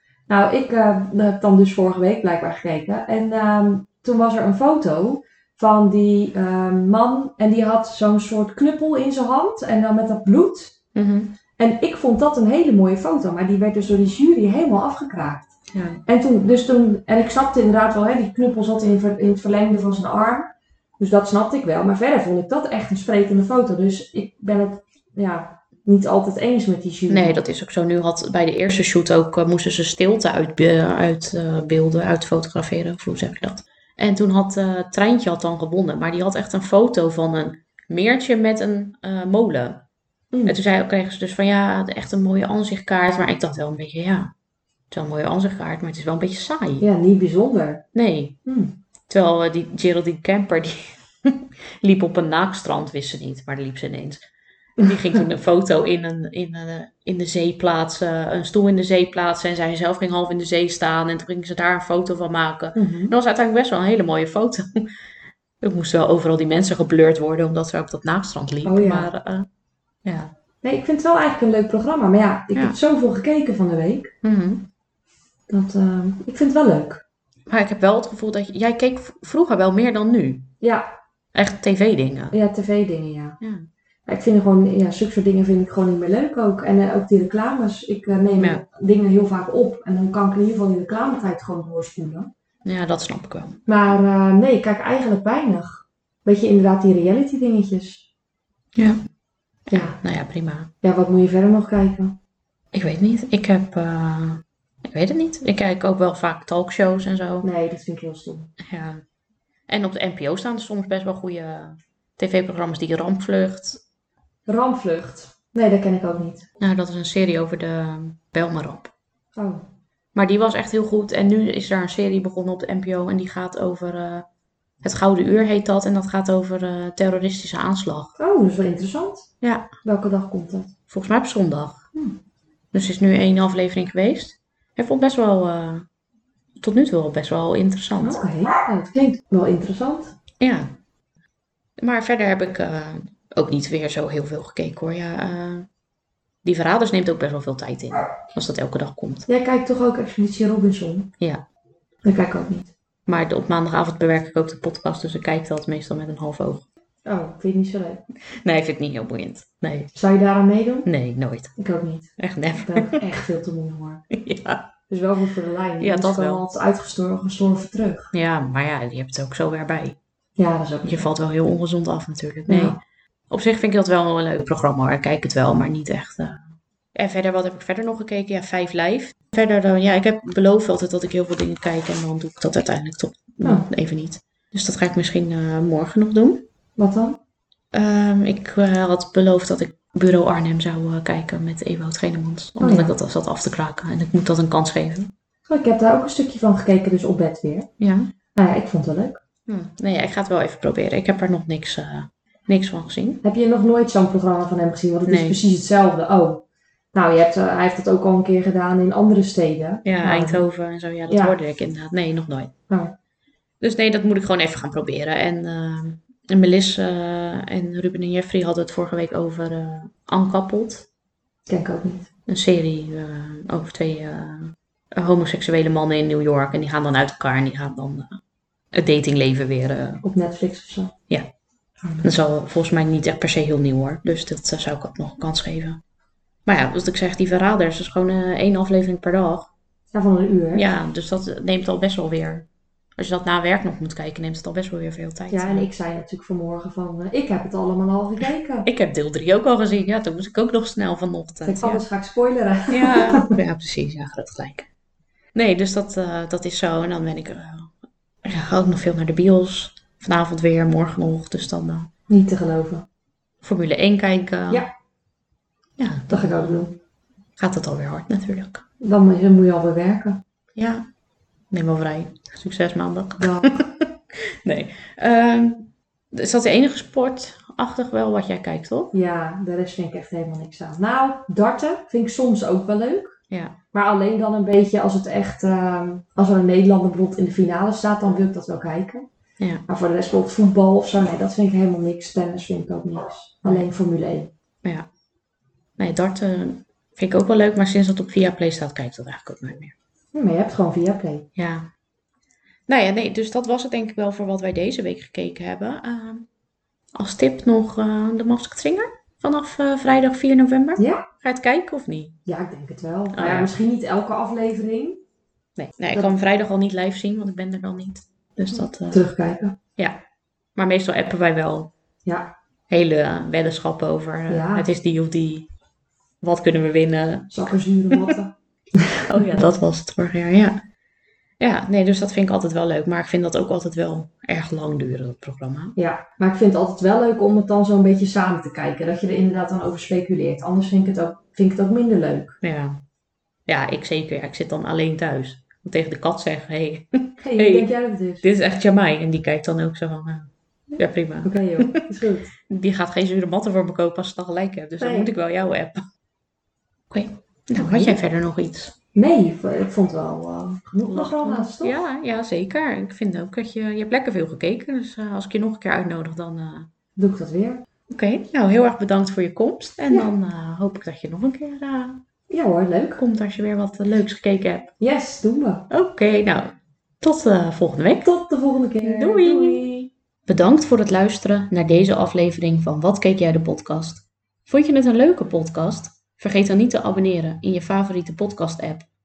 Nou, ik eh, heb dan dus vorige week blijkbaar gekeken. En ehm, toen was er een foto van die ehm, man. En die had zo'n soort knuppel in zijn hand. En dan met dat bloed. Mhm. En ik vond dat een hele mooie foto. Maar die werd dus door de jury helemaal afgekraakt. Ja. En toen, dus toen, en ik snapte inderdaad wel, hè, die knuppel zat in, ver- in het verlengde van zijn arm. Dus dat snapte ik wel. Maar verder vond ik dat echt een sprekende foto. Dus ik ben het ja, niet altijd eens met die jury. Nee, dat is ook zo. Nu had bij de eerste shoot ook, eh, moesten ze stilte uitbeelden, uit, eh, beelden, uitfotograferen, of hoe zeg je dat? En toen had eh Treintje had dan gewonnen, maar die had echt een foto van een meertje met een eh, molen. Mm. En toen zei, kregen ze dus van ja, echt een mooie aanzichtkaart. Maar ik dacht wel een beetje, ja, het is wel een mooie aanzichtkaart, maar het is wel een beetje saai. Ja, niet bijzonder. Nee. Hmm. Terwijl eh, die Geraldine Kemper, die liep op een naakstrand, wist ze niet, maar daar liep ze ineens. En die ging toen een foto in, een, in, een, eh, in de zee plaatsen, een stoel in de zee plaatsen. En zij zelf ging half in de zee staan en toen ging ze daar een foto van maken. En dat was uiteindelijk best wel een hele mooie foto. Er moesten wel overal die mensen geblurred worden, omdat ze op dat naakstrand liepen. Oh ja. Maar eh, ja. Nee, ik vind het wel eigenlijk een leuk programma. Maar ja, ik Ja. heb zoveel gekeken van de week. Mhm. Dat, eh, ik vind het wel leuk. Maar ik heb wel het gevoel dat... je- Jij keek v- vroeger wel meer dan nu. Ja, Echt tv-dingen. ja tv-dingen, ja. Ja. Maar Ik vind gewoon, ja, zulke soort dingen vind ik gewoon niet meer leuk ook. En eh, ook die reclames. Ik eh, neem Ja. dingen heel vaak op. En dan kan ik in ieder geval die reclametijd gewoon doorspoelen. Ja, dat snap ik wel. Maar eh, nee, ik kijk eigenlijk weinig. Beetje inderdaad die reality dingetjes. Ja. Ja. Nou ja, prima. ja, wat moet je verder nog kijken? Ik weet niet. Ik heb. eh, ik weet het niet. Ik kijk ook wel vaak talkshows en zo. Nee, dat vind ik heel stom. Ja. En op de NPO staan er soms best wel goede tv-programma's. Die Rampvlucht. Ramvlucht. Nee, dat ken ik ook niet. Nou, dat is een serie over de Belmaramp. Oh, Maar die was echt heel goed. En nu is daar een serie begonnen op de NPO. En die gaat over. eh, het Gouden Uur heet dat. En dat gaat over eh, terroristische aanslag. oh dat is wel interessant. Ja. Welke dag komt dat? Volgens mij op zondag. Hm. Dus er is nu één aflevering geweest. Ik vond best wel. eh, tot nu toe wel best wel interessant. Oké, nou, dat klinkt wel interessant. Ja. Maar verder heb ik eh, ook niet weer zo heel veel gekeken hoor. Ja, eh, die Verraders neemt ook best wel veel tijd in. Als dat elke dag komt. Jij kijkt toch ook Expeditie Robinson? Ja. Dat kijk ik ook niet. Maar de- op maandagavond bewerk ik ook de podcast. Dus ik kijk dat meestal met een half oog. Oh, vind je niet zo leuk. Nee, vind ik niet heel boeiend. Nee. Zou je daaraan meedoen? Nee, nooit. Ik ook niet. Echt Ik never. ben ook echt veel te moe voor. Ja. Dus wel goed voor de lijn. Ja, Mensen dat komen wel. altijd uitgestorven gestorven terug. ja, maar ja, je hebt het ook zo weer bij. Ja, dat is ook niet Je valt wel heel ongezond af natuurlijk. Nee. Ja. Op zich vind ik dat wel een leuk programma hoor. Ik kijk het wel, maar niet echt. eh. En verder, wat heb ik verder nog gekeken? Ja, Vijf Lijf. Verder, dan, ja, ik heb beloofd altijd dat ik heel veel dingen kijk. En dan doe ik dat uiteindelijk toch Ja. even niet. Dus dat ga ik misschien eh, morgen nog doen. Wat dan? Ehm, ik eh, had beloofd dat ik Bureau Arnhem zou eh, kijken met Ewout Genemans. Omdat ja. ik dat al zat af te kraken. En ik moet dat een kans geven. Oh, ik heb daar ook een stukje van gekeken, dus op bed weer. Ja. Nou ja, ik vond het wel leuk. Hm. Nee, ja, ik ga het wel even proberen. Ik heb er nog niks, eh, niks van gezien. Heb je nog nooit zo'n programma van hem gezien? Want het is Nee. precies hetzelfde. Oh, nou, je hebt, eh, hij heeft het ook al een keer gedaan in andere steden. Ja, Nou, Eindhoven en zo. Ja, dat Ja. hoorde ik inderdaad. Nee, nog nooit. nou, Dus nee, dat moet ik gewoon even gaan proberen. En, ehm, en Melissa eh, en Ruben en Jeffrey hadden het vorige week over eh Unkappeld. ken ik ook niet. Een serie eh, over twee eh, homoseksuele mannen in New York. En die gaan dan uit elkaar en die gaan dan eh, het datingleven weer. eh. Op Netflix of zo. Ja. dat zal volgens mij niet echt per se heel nieuw hoor. Dus dat eh, zou ik ook nog een kans geven. Maar ja, wat ik zeg, die verraders, dat is gewoon eh, één aflevering per dag. Ja, van een uur. Ja, dus dat neemt al best wel weer. Als je dat na werk nog moet kijken, neemt het al best wel weer veel tijd. Ja, en ik zei natuurlijk vanmorgen van, eh, ik heb het allemaal al gekeken. Ik heb deel 3 ook al gezien. Ja, toen moest ik ook nog snel Ik vanochtend. alles ga ik Ja. spoileren. Ja. ja, precies. Ja, groot gelijk. Nee, dus dat, eh, dat is zo. En dan ben ik eh, ja, ook nog veel naar de bios. Vanavond weer, morgen nog. Dus dan eh, Niet te geloven. Formule 1 kijken. Ja. Ja, Dat dan ga ik ook doen. gaat dat alweer hard natuurlijk. Dan moet je- moet je alweer werken. Ja, neem wel vrij. Succes maandag. Dan. Nee. Ehm, is dat de enige sportachtig wel wat jij kijkt, toch? Ja, de rest vind ik echt helemaal niks aan. Nou, darten vind ik soms ook wel leuk. Ja. Maar alleen dan een beetje als het echt, ehm, als er een Nederlander bijvoorbeeld in de finale staat, dan wil ik dat wel kijken. Ja. Maar voor de rest bijvoorbeeld voetbal of zo, nee, dat vind ik helemaal niks. Tennis vind ik ook niks. Alleen Formule 1. Ja. Nee, darten vind ik ook wel leuk, maar sinds dat op Viaplay staat, kijk ik dat eigenlijk ook nooit meer. Hm, maar je hebt gewoon Viaplay. Ja. Nou ja, nee, dus dat was het denk ik wel voor wat wij deze week gekeken hebben. Ehm, als tip nog eh, de Masked Singer vanaf eh, vrijdag 4 november. Ja? Ga je het kijken of niet? Ja, ik denk het wel. Oh, maar ja, ja. misschien niet elke aflevering. Nee, nee ik Dat- kan vrijdag al niet live zien, want ik ben er dan niet. Dus dat, eh, Terugkijken. maar meestal appen wij wel Ja, hele eh, weddenschappen over. eh, Ja. Het is die of die. Wat kunnen we winnen? zakken, zuren, matten. Oh ja, dat was het vorig jaar, ja. Ja, nee, dus dat vind ik altijd wel leuk. Maar ik vind dat ook altijd wel erg lang duren, dat programma. Ja, maar ik vind het altijd wel leuk om het dan zo'n beetje samen te kijken. Dat je er inderdaad dan over speculeert. Anders vind ik het ook, vind ik het ook minder leuk. Ja, ja ik zeker. Ja, ik zit dan alleen thuis. Ik moet tegen de kat zeggen, hey, Hé, hey, Hey. denk jij dat het is? dit is echt Jamai. En die kijkt dan ook zo van, eh, ja prima. Oké joh, is goed. Die gaat geen zure matten voor me kopen als ze dan gelijk hebt. Dus Nee. dan moet ik wel jouw app. Oké. Nou, Oké. had jij verder nog iets? Nee, v- ik vond wel eh, genoeg programma's, toch? Ja, ja, zeker. Ik vind ook dat je... Je hebt lekker veel gekeken. Dus eh, als ik je nog een keer uitnodig, dan... eh, Doe ik dat weer? Oké, nou heel erg bedankt voor je komst. En Ja. dan eh, hoop ik dat je nog een keer eh, Ja hoor, leuk. komt als je weer wat eh, leuks gekeken hebt. Yes, doen we. Oké, nou tot eh, volgende week. Tot de volgende keer. Doei. Bedankt voor het luisteren naar deze aflevering van Wat keek jij de podcast? Vond je het een leuke podcast? Vergeet dan niet te abonneren in je favoriete podcast app.